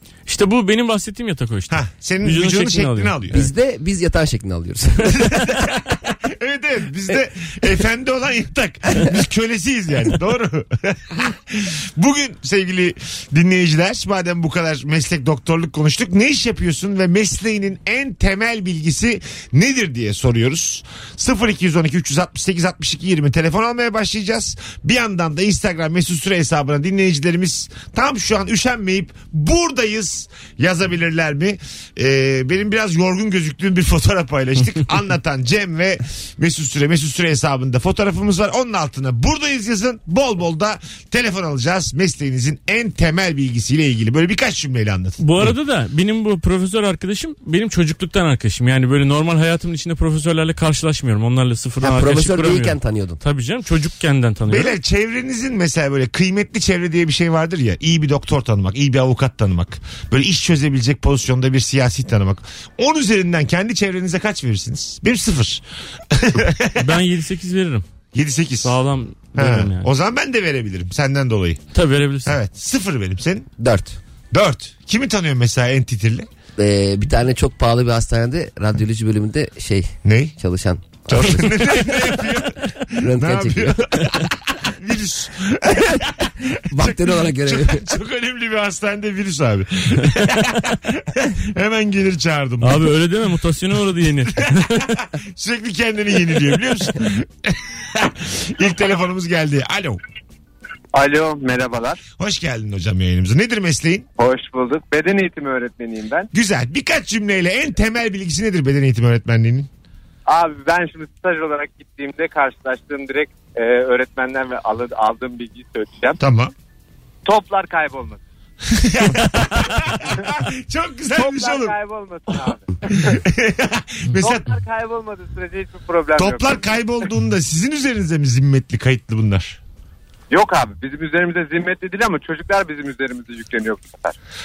İşte bu benim bahsettiğim yatak o işte. Ha, senin Vücudun vücudunun şeklini, şeklini alıyor. alıyor. Bizde biz yatağın şeklini alıyoruz. Evet evet bizde efendi olan yatak. Biz kölesiyiz yani doğru. Bugün sevgili dinleyiciler madem bu kadar meslek doktorluk konuştuk ne iş yapıyorsun ve mesleğinin en temel bilgisi nedir diye soruyoruz. 0212 368 62 20 telefon almaya başlayacağız. Bir yandan da Instagram mesut süre hesabına dinleyicilerimiz tam şu an üşenmeyip buradayız yazabilirler mi? Ee, benim biraz yorgun gözüktüğüm bir fotoğraf paylaştık. Anlatan Cem ve Mesut Süre Mesut Süre hesabında fotoğrafımız var. Onun altına buradayız yazın. Bol bol da telefon alacağız. Mesleğinizin en temel bilgisiyle ilgili. Böyle birkaç cümleyle anlatın. Bu arada da benim bu profesör arkadaşım benim çocukluktan arkadaşım. Yani böyle normal hayatımın içinde profesörlerle karşılaşmıyorum. Onlarla sıfırdan ha, arkadaşlık profesör kuramıyorum. değilken tanıyordun. Tabii canım çocukkenden tanıyorum. Beyler çevrenizin mesela böyle kıymetli çevre diye bir şey vardır ya. İyi bir doktor tanımak, iyi bir avukat tanımak. Böyle iş çözebilecek pozisyonda bir siyasi tanımak. 10 üzerinden kendi çevrenize kaç verirsiniz? Benim sıfır. Ben 7-8 veririm. 7-8. Sağlam Ha, veririm yani. O zaman ben de verebilirim senden dolayı. Tabii verebilirsin. Evet. Sıfır benim senin. Dört. Dört. Kimi tanıyorsun mesela en titirli? Ee, bir tane çok pahalı bir hastanede radyoloji bölümünde şey Ney? çalışan. ne, ne, ne Röntgen çekiyor. yapıyor? virüs. Bakteri olarak görev Çok, çok önemli bir hastanede virüs abi. Hemen gelir çağırdım. Abi öyle deme mutasyona uğradı yeni. Sürekli kendini yeniliyor biliyor musun? İlk telefonumuz geldi. Alo. Alo merhabalar. Hoş geldin hocam yayınımıza. Nedir mesleğin? Hoş bulduk. Beden eğitimi öğretmeniyim ben. Güzel. Birkaç cümleyle en temel bilgisi nedir beden eğitimi öğretmenliğinin? Abi ben şimdi staj olarak gittiğimde karşılaştığım direkt e, öğretmenden ve alı- aldığım bilgiyi söyleyeceğim. Tamam. Toplar kaybolmasın. Çok güzelmiş Toplar oğlum. kaybolmasın abi. Mesela Toplar kaybolmadığı sürece hiçbir problem yok. toplar kaybolduğunda sizin üzerinize mi zimmetli kayıtlı bunlar? Yok abi bizim üzerimize zimmetli değil ama çocuklar bizim üzerimize yükleniyor bu sefer.